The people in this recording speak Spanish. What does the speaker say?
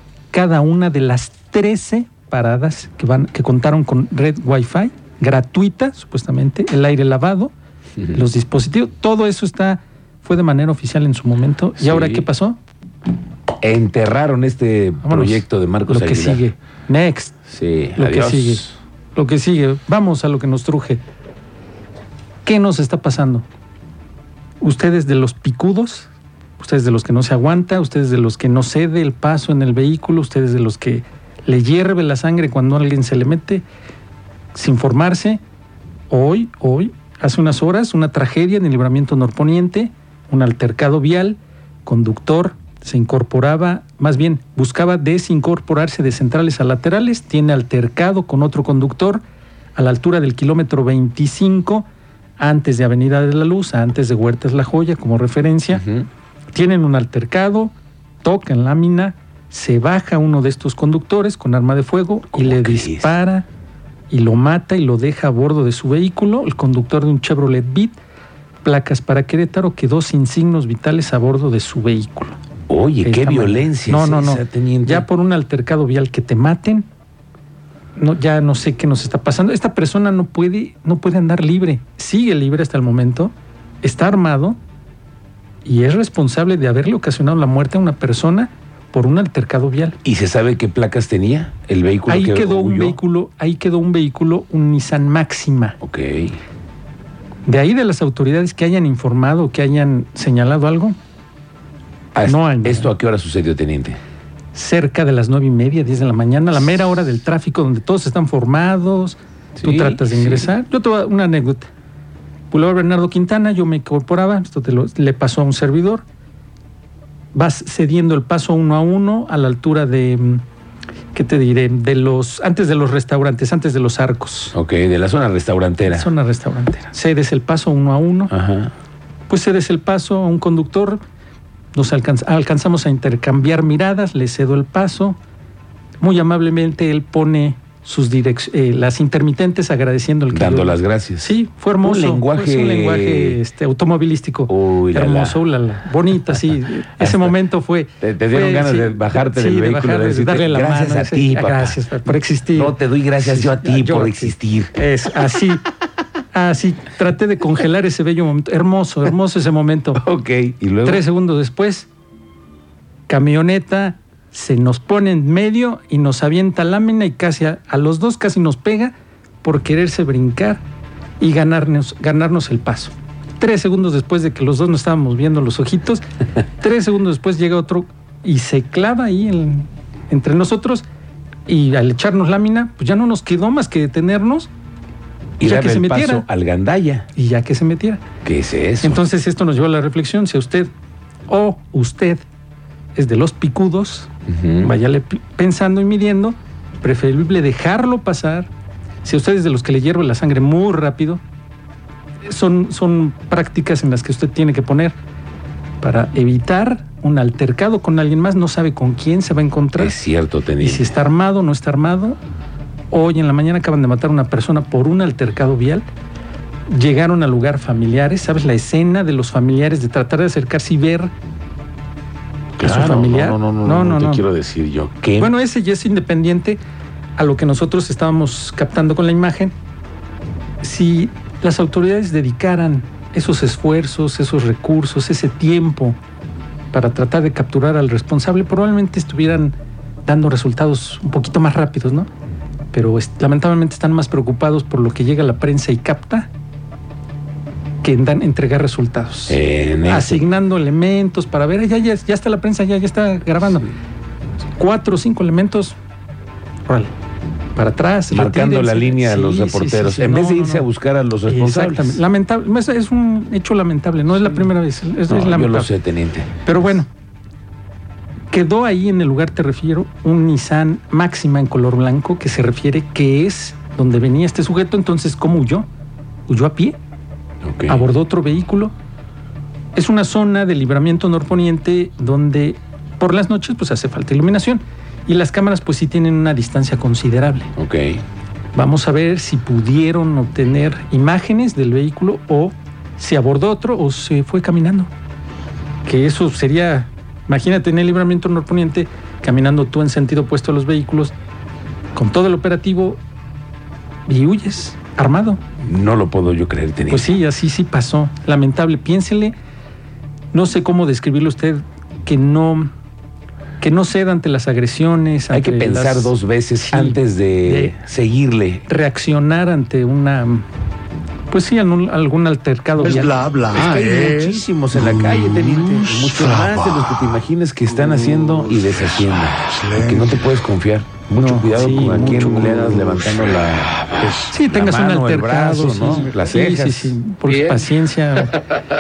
cada una de las 13 paradas que, van, que contaron con red Wi-Fi gratuita, supuestamente, el aire lavado, Ujú. los dispositivos, todo eso está fue de manera oficial en su momento. ¿Y Sí. ahora qué pasó? Enterraron este Vámonos. proyecto de Marcos Lo que Aguilar. sigue. Next. Sí, Lo que adiós. sigue. Lo que sigue, vamos a lo que nos truje. ¿Qué nos está pasando? Ustedes de los picudos, ustedes de los que no se aguanta, ustedes de los que no cede el paso en el vehículo, ustedes de los que le hierve la sangre cuando alguien se le mete, sin formarse, hoy, hoy, hace unas horas, una tragedia en el libramiento norponiente, un altercado vial, conductor se incorporaba, más bien buscaba desincorporarse de centrales a laterales, tiene altercado con otro conductor a la altura del kilómetro 25, antes de Avenida de la Luz, antes de Huertas La Joya, como referencia Ujú. tienen un altercado, tocan lámina, se baja uno de estos conductores con arma de fuego y ¿Cómo le crees? dispara y lo mata y lo deja a bordo de su vehículo. El conductor de un Chevrolet Beat, placas para Querétaro, quedó sin signos vitales a bordo de su vehículo. Oye, qué Esta mañana. violencia. No, es no, no. esa, teniente. Ya por un altercado vial que te maten, no, ya no sé qué nos está pasando. Esta persona no puede, no puede andar libre. Sigue libre hasta el momento. Está armado y es responsable de haberle ocasionado la muerte a una persona por un altercado vial. ¿Y se sabe qué placas tenía el vehículo Ahí que quedó un huyó? vehículo, ahí quedó un vehículo, un Nissan Máxima. Ok. De ahí de las autoridades que hayan informado, que hayan señalado algo, Ah, No hay. ¿Esto a qué hora sucedió, teniente? cerca de las nueve y media, 10 de la mañana, la mera hora del tráfico donde todos están formados, tú Sí, tratas de sí. ingresar. Yo te voy a una anécdota. Pulador Bernardo Quintana, yo me incorporaba, esto te lo- le pasó a un servidor. Vas cediendo el paso uno a uno a la altura de mm, ¿qué te diré? De los, antes de los restaurantes, antes de los arcos. Ok, de la zona restaurantera. Zona restaurantera. Cedes el paso uno a uno. Ajá. Pues cedes el paso a un conductor. Nos alcanz- alcanzamos a intercambiar miradas, le cedo el paso. Muy amablemente él pone sus direc- eh, las intermitentes agradeciendo el que Dando yo- las gracias. Sí, fue hermoso. Un lenguaje- Fue un lenguaje este, automovilístico. Uy, la, la. hermoso, ulala. bonita, sí. Ese Hasta momento fue. Te, te dieron fue, ganas Pues, sí, de bajarte sí, del de vehículo. bajar, de de decirte, darle la gracias mano, a ese, ti, papá. Gracias por existir. No te doy gracias Sí, yo a ti yo por a ti. existir. Es así. Así, traté de congelar ese bello momento. Hermoso, hermoso ese momento. Ok, y luego. Tres segundos después, camioneta se nos pone en medio y nos avienta lámina y casi a, a los dos casi nos pega por quererse brincar y ganarnos, ganarnos el paso. Tres segundos después de que los dos nos estábamos viendo los ojitos, tres segundos después llega otro y se clava ahí en- entre nosotros y al echarnos lámina, pues ya no nos quedó más que detenernos y o sea, darle que se el paso metiera. al gandaya. y ya que se metiera. ¿Qué es eso? Entonces esto nos lleva a la reflexión, si a usted o usted es de los picudos, Ujú. váyale pi- pensando y midiendo, preferible dejarlo pasar. Si a usted es de los que le hierve la sangre muy rápido, son, son prácticas en las que usted tiene que poner para evitar un altercado con alguien más, no sabe con quién se va a encontrar. Es cierto, Y teniente. si está armado o no está armado, hoy en la mañana acaban de matar a una persona por un altercado vial. Llegaron al lugar familiares, ¿sabes? La escena de los familiares de tratar de acercarse y ver que su familiar. No, no, no, no, no, te quiero decir yo. ¿Qué? Bueno, ese ya es independiente a lo que nosotros estábamos captando con la imagen. Si las autoridades dedicaran esos esfuerzos, esos recursos, ese tiempo para tratar de capturar al responsable, probablemente estuvieran dando resultados un poquito más rápidos, ¿no? Pero es- lamentablemente están más preocupados por lo que llega a la prensa y capta que en dan- entregar resultados En eso. asignando elementos para ver, "Ay, ya, ya, ya está la prensa, ya, ya está grabando. Cuatro o cinco elementos, órale, para atrás. marcando la retírense. línea a los Sí, sí, sí, reporteros. sí, en no, vez de no, irse a no. buscar a los responsables. Exactamente. Lamentable, es, es un hecho lamentable, no es la primera vez, es, es No, yo lamentable. lo sé, teniente. Pero bueno, quedó ahí en el lugar, te refiero, un Nissan máxima en color blanco que se refiere que es donde venía este sujeto, entonces, ¿cómo huyó? Huyó a pie Ok. abordó otro vehículo. Es una zona de libramiento norponiente donde por las noches pues hace falta iluminación y las cámaras pues sí tienen una distancia considerable. Ok. Vamos a ver si pudieron obtener imágenes del vehículo o si abordó otro o se fue caminando. Que eso sería, imagínate en el libramiento norponiente caminando tú en sentido opuesto a los vehículos con todo el operativo y huyes armado. No lo puedo yo creer, teniente. Pues sí, así sí pasó. Lamentable. Piénsele. No sé cómo describirle a usted que no que no ceda ante las agresiones. Hay que ante pensar las- dos veces Sí, antes de, de- seguirle. Reaccionar ante una, pues sí, algún, algún altercado. Es vial. bla bla. Ah, Es que hay ¿eh? muchísimos en la calle, teniente. Mucho más de los que te imaginas que están haciendo y deshaciendo. Porque no te puedes confiar. Mucho No, cuidado sí, con a mucho quién le cuidado. andas levantando la. Sí, Ah, pues, la tengas mano, un el altercado, brazo, ¿no? sí, Las sí, cejas. sí, sí, por Bien. paciencia.